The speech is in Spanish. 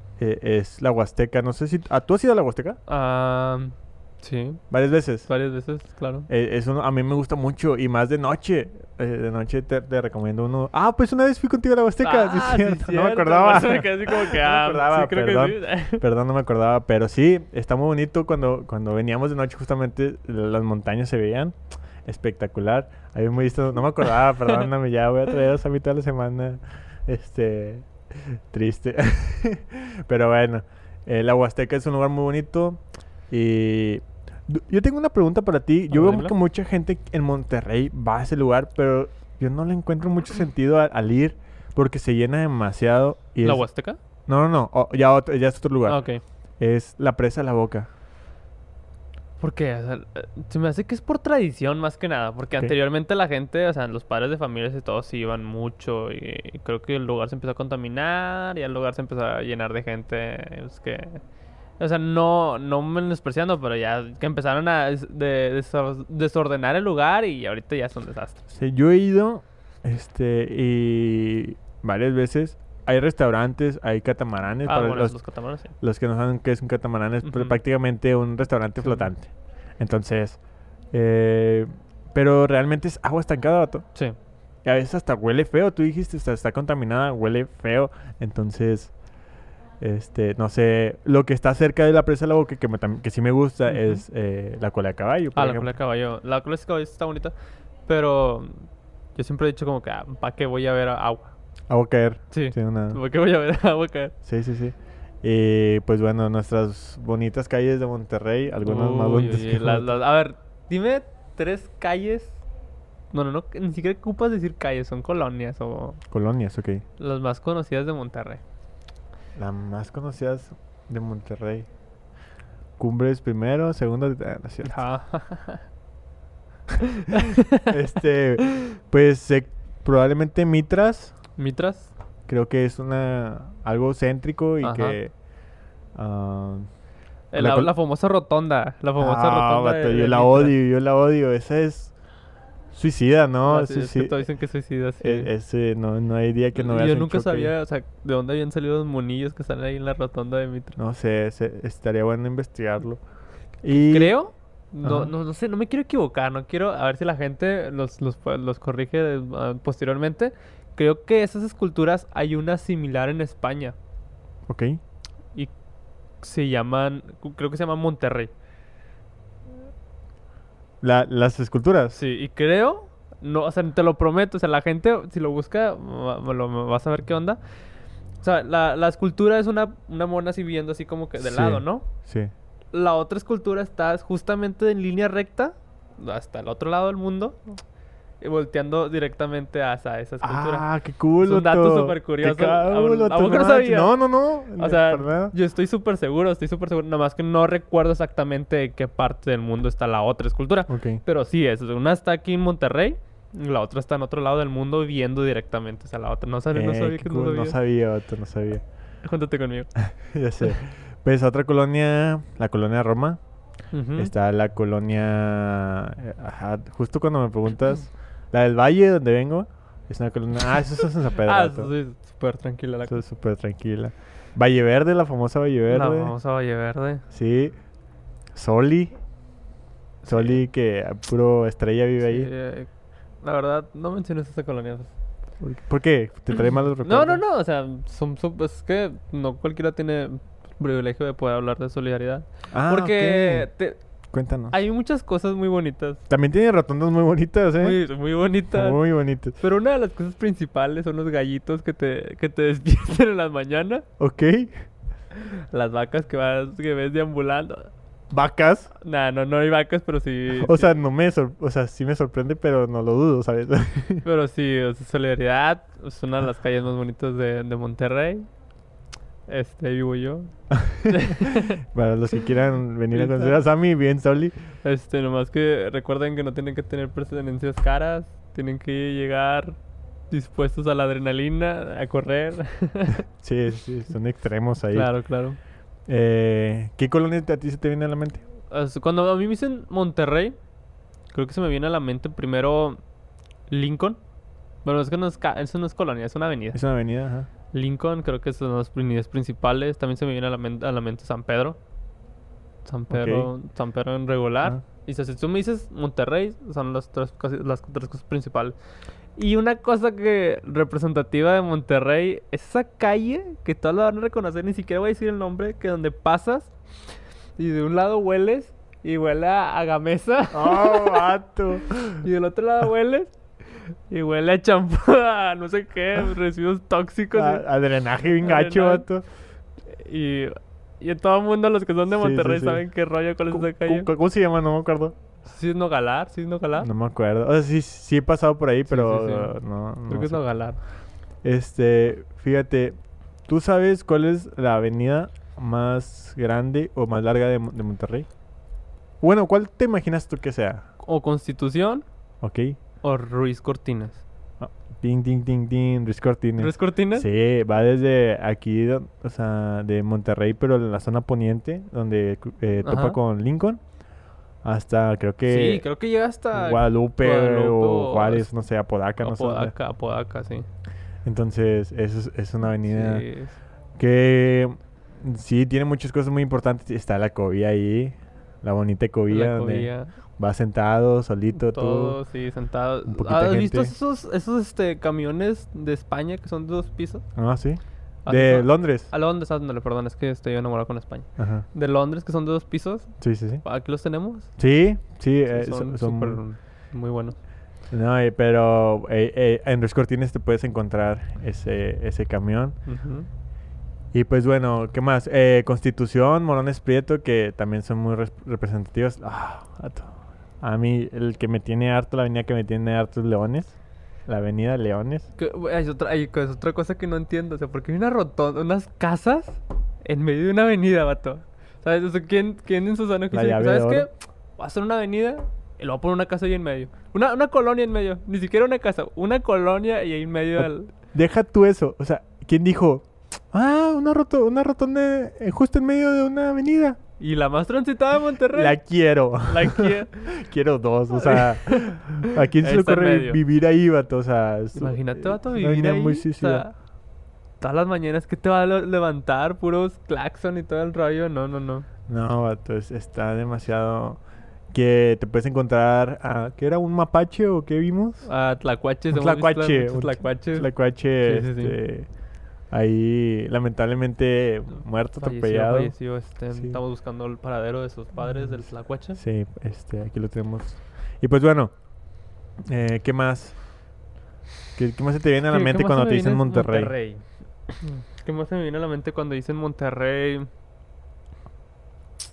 eh, es la Huasteca. No sé si... ¿Ah, ¿Tú has ido a la Huasteca? Ah, sí, Varias veces. varias veces, claro. Eh, es uno- a mí me gusta mucho y más de noche. Eh, de noche te, te recomiendo uno. Ah, pues una vez fui contigo a la Huasteca. sí, Ah, sí, cierto, No me cierto, acordaba. por eso me quedé así como que, No me ah, sí, acordaba, creo que perdón. sí. Perdón, no me acordaba, pero sí, está muy bonito cuando, cuando veníamos de noche justamente las montañas se veían espectacular. Había muy visto, no me acordaba, perdóname, ya voy a traer esa mitad de la semana este triste. pero bueno, eh, la Huasteca es un lugar muy bonito y du- yo tengo una pregunta para ti. A Yo ver, veo dímela. que mucha gente en Monterrey va a ese lugar, pero yo no le encuentro mucho sentido a- al ir porque se llena demasiado y ¿La es- Huasteca? no, no, no. o- ya, otro- ya es otro lugar. Ah, ok. Es la presa de la boca. Porque o sea, eh, se me hace que es por tradición más que nada, porque Ok. anteriormente la gente, o sea, los padres de familias y todos se iban mucho y, y creo que el lugar se empezó a contaminar y el lugar se empezó a llenar de gente pues, que, o sea, no, no menospreciando, pero ya que empezaron a des- de- desor- desordenar el lugar y ahorita ya es un desastre. Sí, yo he ido este, y varias veces. Hay restaurantes, hay catamaranes. Ah, para bueno, los, los catamaranes, sí. los que no saben qué es un catamarán, es pr- Ujú. prácticamente un restaurante Sí. flotante. Entonces, eh, pero realmente es agua estancada, vato. Sí. Y a veces hasta huele feo, tú dijiste, está, está contaminada, huele feo. Entonces, este, no sé, lo que está cerca de la presa de la boca, que, me tam- que sí me gusta, Ujú. es eh, la cola de caballo. por Ah, la ejemplo. cola de caballo. La cola de caballo está bonita, pero yo siempre he dicho como que, ¿para qué voy a ver agua? Agua caer. Sí. Sí, una- ¿Para qué voy a ver agua caer? sí, sí. sí. Y pues bueno, nuestras bonitas calles de Monterrey, algunas más Uy, bonitas oye, que las- otras. las- A ver, dime tres calles. No, no, no, que ni siquiera ocupas decir calles, son colonias o colonias, ok. las más conocidas de Monterrey. Las más conocidas de Monterrey. Cumbres primero, segundo, ah, no es cierto. Ah, este, pues eh, probablemente Mitras, Mitras. creo que es una algo céntrico y Ajá. que ah, eh, La La, col- la famosa rotonda. La famosa ah, rotonda. vato, de- yo de la Mitras. odio, yo la odio, esa es suicida, ¿no? Ah, sí, es que Suicida. todos dicen que suicidas. sí. E- ese, no, no hay día que no veas yo un nunca choque ahí. sabía, o sea, de dónde habían salido los monillos que están ahí en la rotonda de Mitras. No sé, se- estaría bueno investigarlo. Y Creo. No, Ajá. no, no sé, no me quiero equivocar, no quiero, a ver si la gente los, los, pu- los corrige eh, ah, posteriormente. Creo que esas esculturas hay una similar en España. Ok. Se llaman, cu- creo que se llama Monterrey. La- las esculturas. Sí, y creo, no, o sea, te lo prometo, o sea, la gente, si lo busca, va- va- lo- vas a ver qué onda. O sea, la, la escultura es una, una mona así viendo así como que de Sí. lado, ¿no? Sí. La otra escultura está justamente en línea recta hasta el otro lado del mundo y volteando directamente hacia esa escultura. Ah, qué cool. Es un dato vato. súper Qué curioso. cool, ¿A poco- vato, a poco no manches. sabía? No, no, no. o sea, para nada. yo estoy súper seguro, estoy súper seguro. Nada más que no recuerdo exactamente de qué parte del mundo está la otra escultura. Ok. Pero sí, es, una está aquí en Monterrey y la otra está en otro lado del mundo viendo directamente hacia la otra. No, sabía, no Eh, sabía qué que no cool, sabía. no sabía, vato, no sabía. Júntate conmigo. ya sé. Pues otra colonia, la colonia Roma. Ujú. Ah, Está la colonia. eh, Ajá, justo cuando me preguntas, la del Valle, donde vengo, es una colonia. Ah, eso es en San Pedro. Ah, vato. sí, súper tranquila la Eso es súper tranquila. Valle Verde, la famosa Valle Verde. La famosa Valle Verde. Sí. Soli. Soli, que a puro estrella vive Sí, ahí. eh, la verdad, no menciones esa colonia. ¿Por- ¿Por qué? ¿Te trae malos No, recuerdos? no, no, o sea, son, son- es que no cualquiera tiene privilegio de poder hablar de solidaridad. Ah, porque ok. te- Cuéntanos. hay muchas cosas muy bonitas, También tiene rotondas muy bonitas, ¿eh? muy, muy bonitas. Muy bonitas. Pero una de las cosas principales son los gallitos que te, que te despiertan en las mañanas. Ok. Las vacas que, vas, que ves deambulando. Vacas. Nah, no, no hay vacas, pero sí. O sí- sea, no me sor- o sea, sí me sorprende, pero no lo dudo, ¿sabes? Pero sí, o sea, Solidaridad es una de las calles más bonitas de, de Monterrey. Este, ahí vivo yo. Para los que quieran venir a Ahorita. conocer a Sammy, bien Soli. Este, nomás que recuerden que no tienen que tener preferencias caras. Tienen que llegar dispuestos a la adrenalina, a correr. Sí, sí, son extremos ahí. claro, claro. Eh, ¿Qué colonia te- a ti se te viene a la mente? As- Cuando a mí me dicen Monterrey, creo que se me viene a la mente primero Lincoln. Bueno, es que no es, ca- eso no es colonia, es una avenida. Es una avenida, ajá. Lincoln, creo que son las avenidas principales. También se me viene a la, men- a la mente San Pedro. San Pedro, San Pedro en regular. Ajá. Y si si tú me dices Monterrey, son las tres, cosas- las tres cosas principales. Y una cosa que representativa de Monterrey es esa calle que todos la van a reconocer, ni siquiera voy a decir el nombre, que donde pasas y de un lado hueles y huele a, a gamesa ¡Oh, vato! y del otro lado hueles y huele a champú, a no sé qué, residuos tóxicos. ¿eh? y- A, a drenaje bien gacho, Adrenal. vato. Y, y todo el mundo, los que son de Sí, sí, Monterrey, sí. saben qué rollo con ¿Cómo, esa calle. cómo- cómo se llama? No me acuerdo. Sí, es Nogalar, sí es Nogalar. No me acuerdo. O sea, sí, sí he pasado por ahí, pero ¿Ah? sí, sí. no. no Creo que es sé. Nogalar. Este, fíjate, ¿tú sabes cuál es la avenida más grande o más larga de, Mon- de Monterrey? Bueno, ¿cuál te imaginas tú que sea? O Constitución ¿Ok? o Ruiz Cortines. Ding, ding, ding, ding, Ruiz Cortines. ¿Ruiz Cortines? Sí, va desde aquí, do- o sea, de Monterrey, pero en la zona poniente, donde cru- eh, topa Ajá. con Lincoln, hasta creo que Sí, creo que llega hasta Guadalupe, Guadalupe o o- Juárez, no sé, Apodaca, no sé. dónde. Apodaca, Apodaca, sí. Entonces, eso es, es una avenida Sí, que sí tiene muchas cosas muy importantes. Está la cobía ahí, la bonita cobía, la donde cobija, vas sentado, solito, todo, tú. sí, sentado. un poquita ¿Has visto gente. esos, esos este, camiones de España que son de dos pisos? Ah, sí. ¿Has De visto? Londres. A Londres, ándale, perdón, es que estoy enamorado con España. Ajá. De Londres, que son de dos pisos. Sí, sí, sí. Aquí los tenemos. Sí, sí, Sí, eh, son, son son súper muy buenos. No, eh, pero eh, eh, en Ruiz Cortines te puedes encontrar ese, ese camión. Ujú. Y pues bueno, ¿qué más? Eh, Constitución, Morones Prieto, que también son muy res- representativos. Ah, vato. a mí, el que me tiene harto, la avenida que me tiene harto es Leones. La avenida Leones. Que, güey, hay otra, hay co- es otra cosa que no entiendo, o sea, porque hay una rotonda, unas casas en medio de una avenida, vato. ¿Sabes? O sea, ¿quién, quién en su sano La juicio dice, llave ¿Sabes de qué? oro". Va a hacer una avenida y lo va a poner una casa ahí en medio. Una, una colonia en medio, ni siquiera una casa, una colonia y ahí en medio No. del... Deja tú eso. O sea, ¿quién dijo? Ah, una, roto, una rotonda eh, justo en medio de una avenida. Y la más transitada de Monterrey. La quiero. La que- quiero dos. O sea, ¿a quién se le Está en ocurre vi- medio. vivir ahí, vato? O sea, es- Imagínate, eh, vato, una vivir avenida ahí. muy o suicida. sea, todas las mañanas que te va a lo- levantar, puros claxon y todo el rollo, no, no, no. No, vato, es- está demasiado. Que te puedes encontrar. A, ¿Qué era? ¿Un mapache o qué vimos? Ah, tlacuaches. un hemos visto tlacuache. muchos un tlacuaches. tlacuache, Sí, sí, sí. este, Ahí, lamentablemente, muerto, Falleció, atropellado. falleció, este, Sí. Estamos buscando el paradero de sus padres, del tlacuache. Sí, este, aquí lo tenemos. Y pues bueno, eh, ¿qué más? ¿Qué, qué más se te viene a la ¿Qué- qué mente más cuando se te me dicen viene? Monterrey? ¿Qué más se me viene a la mente cuando dicen Monterrey?